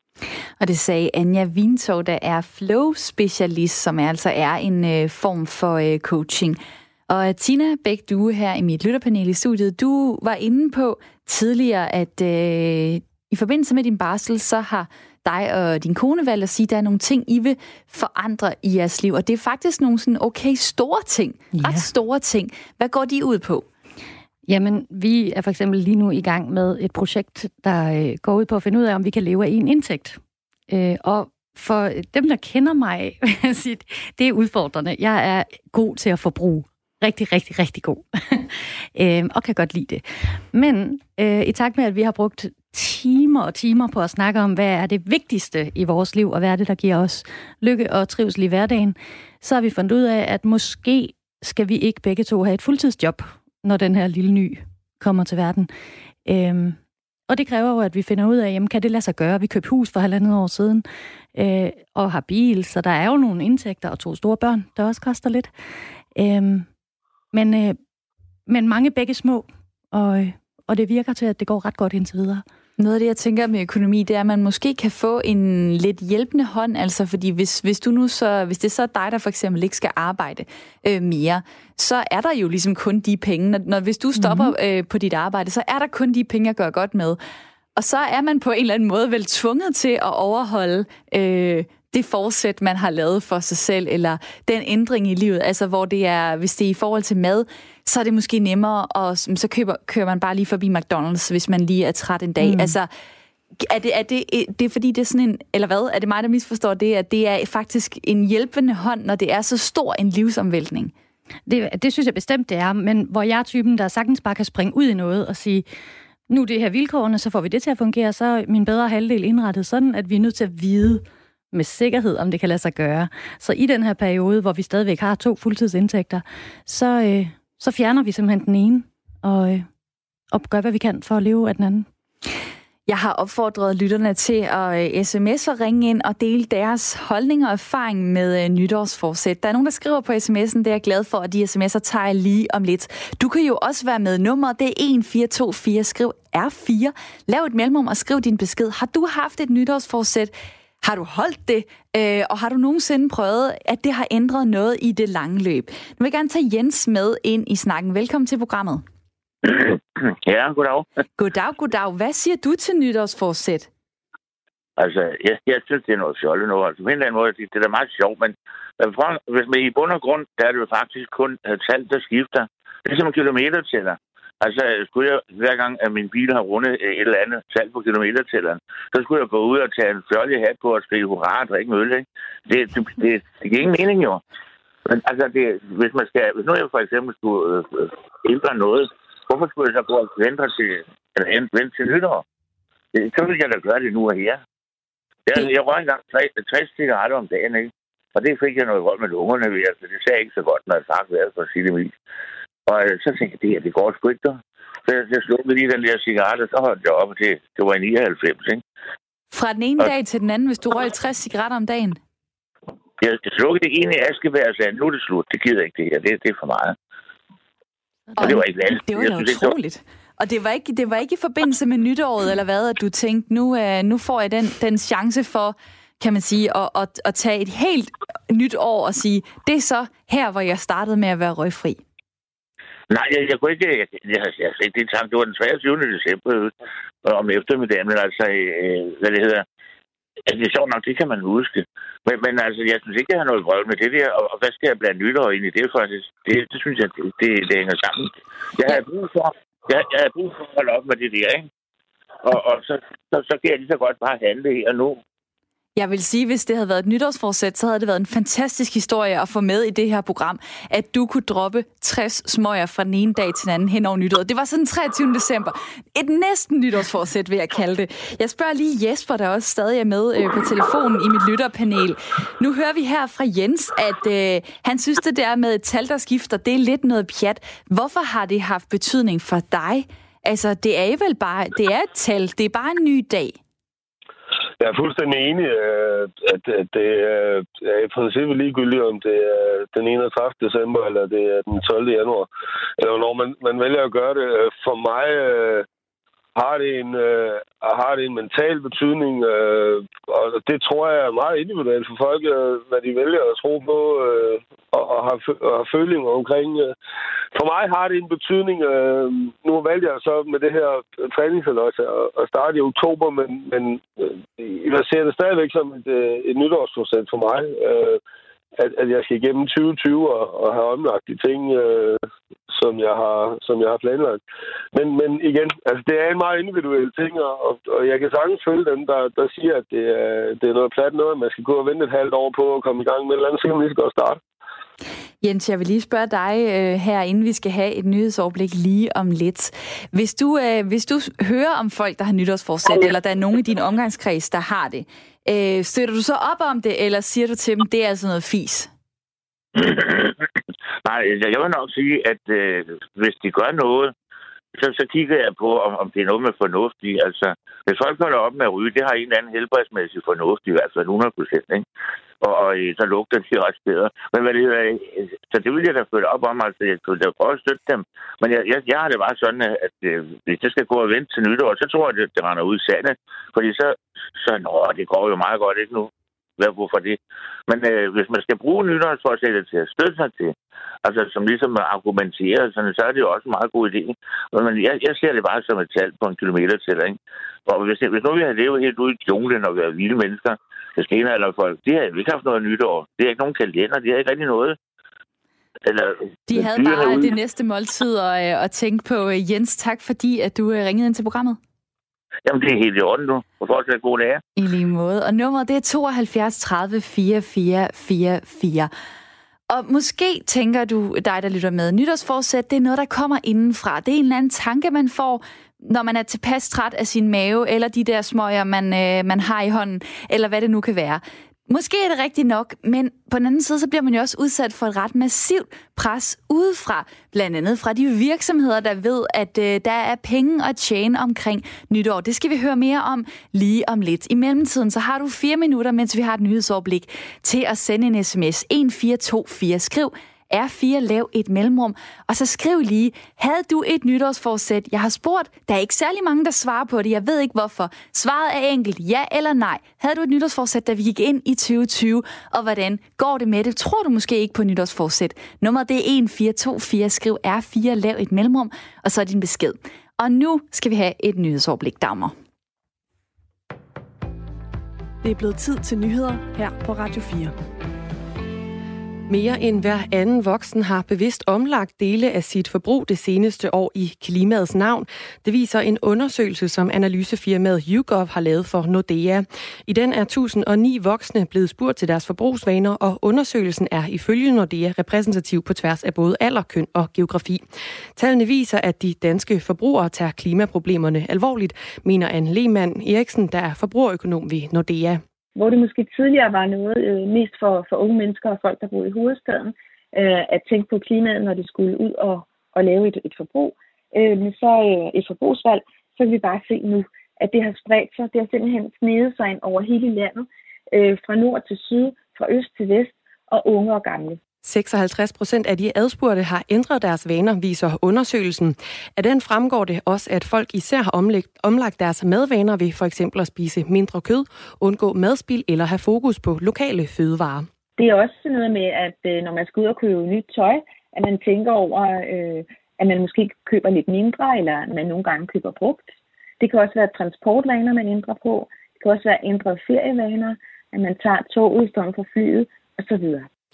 Og det sagde Anja Vintov, der er flow-specialist, som altså er en øh, form for øh, coaching. Og Tina Bæk Due her i mit lytterpanel i studiet, du var inde på tidligere, at øh, i forbindelse med din barsel, så har dig og din kone valgt at sige, at der er nogle ting, I vil forandre i jeres liv. Og det er faktisk nogle sådan okay store ting. Ja. Ret store ting. Hvad går de ud på? Jamen, vi er for eksempel lige nu i gang med et projekt, der øh, går ud på at finde ud af, om vi kan leve af en indtægt. Øh, og for dem, der kender mig, det er udfordrende. Jeg er god til at forbruge rigtig, rigtig, rigtig god. øh, og kan godt lide det. Men øh, i takt med, at vi har brugt timer og timer på at snakke om, hvad er det vigtigste i vores liv, og hvad er det, der giver os lykke og trivsel i hverdagen, så har vi fundet ud af, at måske skal vi ikke begge to have et fuldtidsjob, når den her lille ny kommer til verden. Øhm, og det kræver jo, at vi finder ud af, jamen, kan det lade sig gøre? Vi købte hus for halvandet år siden, øh, og har bil, så der er jo nogle indtægter og to store børn, der også koster lidt. Øhm, men, øh, men mange begge små, og, og det virker til, at det går ret godt indtil videre. Noget af det, jeg tænker med økonomi, det er, at man måske kan få en lidt hjælpende hånd, altså fordi hvis, hvis du nu så, hvis det så er dig, der for eksempel ikke skal arbejde øh, mere, så er der jo ligesom kun de penge. Når, når hvis du stopper mm-hmm. øh, på dit arbejde, så er der kun de penge, jeg gør godt med. Og så er man på en eller anden måde vel tvunget til at overholde øh, det forsæt, man har lavet for sig selv, eller den ændring i livet, altså hvor det er, hvis det er i forhold til mad, så er det måske nemmere, og så køber, kører man bare lige forbi McDonald's, hvis man lige er træt en dag. Mm. Altså, er det, er det, det er fordi, det er sådan en, eller hvad, er det mig, der misforstår det, at det er faktisk en hjælpende hånd, når det er så stor en livsomvæltning? Det, det synes jeg bestemt, det er, men hvor jeg er typen, der sagtens bare kan springe ud i noget og sige, nu er det her vilkårene, så får vi det til at fungere, så er min bedre halvdel indrettet sådan, at vi er nødt til at vide, med sikkerhed, om det kan lade sig gøre. Så i den her periode, hvor vi stadigvæk har to fuldtidsindtægter, så, øh, så fjerner vi simpelthen den ene og, øh, og gør, hvad vi kan for at leve af den anden. Jeg har opfordret lytterne til at øh, sms og ringe ind og dele deres holdning og erfaring med øh, nytårsforsæt. Der er nogen, der skriver på sms'en, det er jeg glad for, at de sms'er tager lige om lidt. Du kan jo også være med. Nummeret det er 1424. Skriv R4. Lav et mellemrum og skriv din besked. Har du haft et nytårsforsæt? Har du holdt det, øh, og har du nogensinde prøvet, at det har ændret noget i det lange løb? Nu vil jeg gerne tage Jens med ind i snakken. Velkommen til programmet. Ja, goddag. Goddag, goddag. Hvad siger du til nytårsforsæt? Altså, jeg, jeg synes, det er noget fjollet nu. Altså, på en eller anden måde, det, er da meget sjovt, men hvis man i bund og grund, der er det jo faktisk kun tal, der skifter. Det er som kilometertæller. Altså, skulle jeg, hver gang, at min bil har rundet et eller andet tal på kilometertælleren, så skulle jeg gå ud og tage en fjollig hat på og skrive hurra og drikke mølle, ikke? Det, det, det, det giver ingen mening, jo. Men altså, det, hvis man skal, hvis nu jeg for eksempel skulle øh, øh ændre noget, hvorfor skulle jeg så gå og vente til, eller vente til nytår? Så vil jeg da gøre det nu og her. Jeg, jeg røg engang 60 cigaretter om dagen, ikke? Og det fik jeg noget vold med lungerne ved, altså det ser ikke så godt, når jeg sagt været for at sige det mildt. Og øh, så tænkte jeg, det her, det går sgu ikke, Så jeg, jeg slukkede lige den der cigaret, og så holdt jeg op til, det var i 99, ikke? Fra den ene og... dag til den anden, hvis du røg 60 cigaretter om dagen? Jeg, slukkede det ene i Askebær og sagde, nu er det slut, det gider ikke det her, det, det er for meget. Og, og det var ikke valgt. Det var da utroligt. Og det var, ikke, det var ikke i forbindelse med nytåret, eller hvad, at du tænkte, nu, uh, nu får jeg den, den chance for, kan man sige, at, at, at tage et helt nyt år og sige, det er så her, hvor jeg startede med at være røgfri? Nej, jeg, jeg kunne ikke... Jeg, jeg, jeg, jeg det, det, det var den 23. december øh, om eftermiddagen, men altså, øh, hvad det hedder... Altså, det er sjovt nok, det kan man huske. Men, men altså, jeg synes ikke, jeg har noget vrøvl med det der. Og, og hvad skal jeg blande nytår ind i det, faktisk? Det, det synes jeg, det, det, det hænger sammen. Jeg har brug for, jeg, jeg har brug for at holde op med det der, ikke? Og, og så, så, så kan jeg lige så godt bare handle her nu. Jeg vil sige, hvis det havde været et nytårsforsæt, så havde det været en fantastisk historie at få med i det her program, at du kunne droppe 60 smøger fra den ene dag til den anden hen over nytåret. Det var sådan 23. december. Et næsten nytårsforsæt, vil jeg kalde det. Jeg spørger lige Jesper, der også stadig er med øh, på telefonen i mit lytterpanel. Nu hører vi her fra Jens, at øh, han synes, det der med et tal, der skifter, det er lidt noget pjat. Hvorfor har det haft betydning for dig? Altså, det er vel bare, det er et tal, det er bare en ny dag. Jeg er fuldstændig enig, øh, at, at det er i princippet ligegyldigt, om det er den 31. december eller det er den 12. januar, eller når man, man vælger at gøre det. Øh, for mig øh, har det en, øh, har det en mental betydning, øh, og det tror jeg er meget individuelt for folk, øh, hvad de vælger at tro på øh, og, og, har, og har følinger omkring. Øh. For mig har det en betydning. Øh, nu valgte jeg så med det her træningsaløjse at, starte i oktober, men, men øh, jeg ser det stadigvæk som et, øh, et nytårsprocent for mig. Øh, at, at jeg skal igennem 2020 og, og have omlagt de ting, øh, som, jeg har, som jeg har planlagt. Men, men igen, altså, det er en meget individuel ting, og, og jeg kan sagtens følge dem, der, der siger, at det er, det er noget plat noget, man skal gå og vente et halvt år på at komme i gang med et eller andet, så kan man lige så godt starte. Jens, jeg vil lige spørge dig øh, her, inden vi skal have et nyhedsoverblik lige om lidt. Hvis du, øh, hvis du hører om folk, der har nytårsforsæt, eller der er nogen i din omgangskreds, der har det, øh, støtter du så op om det, eller siger du til dem, det er altså noget fis? Nej, jeg vil nok sige, at øh, hvis de gør noget, så, så kigger jeg på, om, om det er noget med fornuft i. Altså, hvis folk holder op med at ryge, det har en eller anden helbredsmæssig fornuft i hvert fald 100 procent, ikke? Og, og, øh, så lugter de også bedre. Men hvad det hedder, øh, så det ville jeg da følge op om, altså jeg kunne da prøve at støtte dem. Men jeg, jeg, jeg har det bare sådan, at, at øh, hvis det skal gå og vente til nytår, så tror jeg, at det, det render ud i sandet. Fordi så, så nå, det går jo meget godt, ikke nu? Hvad, hvorfor det? Men øh, hvis man skal bruge nytårsforsættet til at støtte sig til, altså som ligesom argumenterer, sådan, så er det jo også en meget god idé. Men jeg, jeg ser det bare som et tal på en kilometer til, ikke? Og hvis, hvis nu vi har levet helt ude i junglen og været vilde mennesker, folk, de har ikke haft noget nytår. Det er ikke nogen kalender, de har ikke rigtig noget. Eller, de havde bare ude. det næste måltid og, øh, og tænke på. Øh, Jens, tak fordi, at du øh, ringede ind til programmet. Jamen, det er helt i orden nu. Og fortsat god dag. I lige måde. Og nummeret, det er 72 30 44 44. Og måske tænker du, dig der lytter med, nytårsforsæt, det er noget, der kommer indenfra. Det er en eller anden tanke, man får, når man er tilpas træt af sin mave, eller de der smøger, man, øh, man har i hånden, eller hvad det nu kan være. Måske er det rigtigt nok, men på den anden side, så bliver man jo også udsat for et ret massivt pres udefra. Blandt andet fra de virksomheder, der ved, at øh, der er penge at tjene omkring nytår. Det skal vi høre mere om lige om lidt. I mellemtiden, så har du fire minutter, mens vi har et nyhedsoverblik, til at sende en sms 1424. Skriv R4, lav et mellemrum, og så skriv lige, havde du et nytårsforsæt? Jeg har spurgt, der er ikke særlig mange, der svarer på det, jeg ved ikke hvorfor. Svaret er enkelt, ja eller nej. Havde du et nytårsforsæt, da vi gik ind i 2020, og hvordan går det med det? Tror du måske ikke på nytårsforsæt? Nummeret det er 1424, skriv R4, lav et mellemrum, og så din besked. Og nu skal vi have et nyhedsoverblik, Dagmar. Det er blevet tid til nyheder her på Radio 4. Mere end hver anden voksen har bevidst omlagt dele af sit forbrug det seneste år i klimaets navn. Det viser en undersøgelse, som analysefirmaet YouGov har lavet for Nordea. I den er 1009 voksne blevet spurgt til deres forbrugsvaner, og undersøgelsen er ifølge Nordea repræsentativ på tværs af både alder, køn og geografi. Tallene viser, at de danske forbrugere tager klimaproblemerne alvorligt, mener Anne Lehmann Eriksen, der er forbrugerøkonom ved Nordea hvor det måske tidligere var noget øh, mest for, for unge mennesker og folk, der boede i hovedstaden, øh, at tænke på klimaet, når de skulle ud og, og lave et, et forbrug. Øh, men så øh, et forbrugsvalg, så kan vi bare se nu, at det har spredt sig. Det har simpelthen snedet sig ind over hele landet, øh, fra nord til syd, fra øst til vest, og unge og gamle. 56 procent af de adspurgte har ændret deres vaner, viser undersøgelsen. Af den fremgår det også, at folk især har omlagt, omlagt deres madvaner ved for eksempel at spise mindre kød, undgå madspil eller have fokus på lokale fødevarer. Det er også noget med, at øh, når man skal ud og købe nyt tøj, at man tænker over, øh, at man måske køber lidt mindre, eller at man nogle gange køber brugt. Det kan også være transportvaner, man ændrer på. Det kan også være ændrede ferievaner, at man tager toget i stedet for flyet, osv.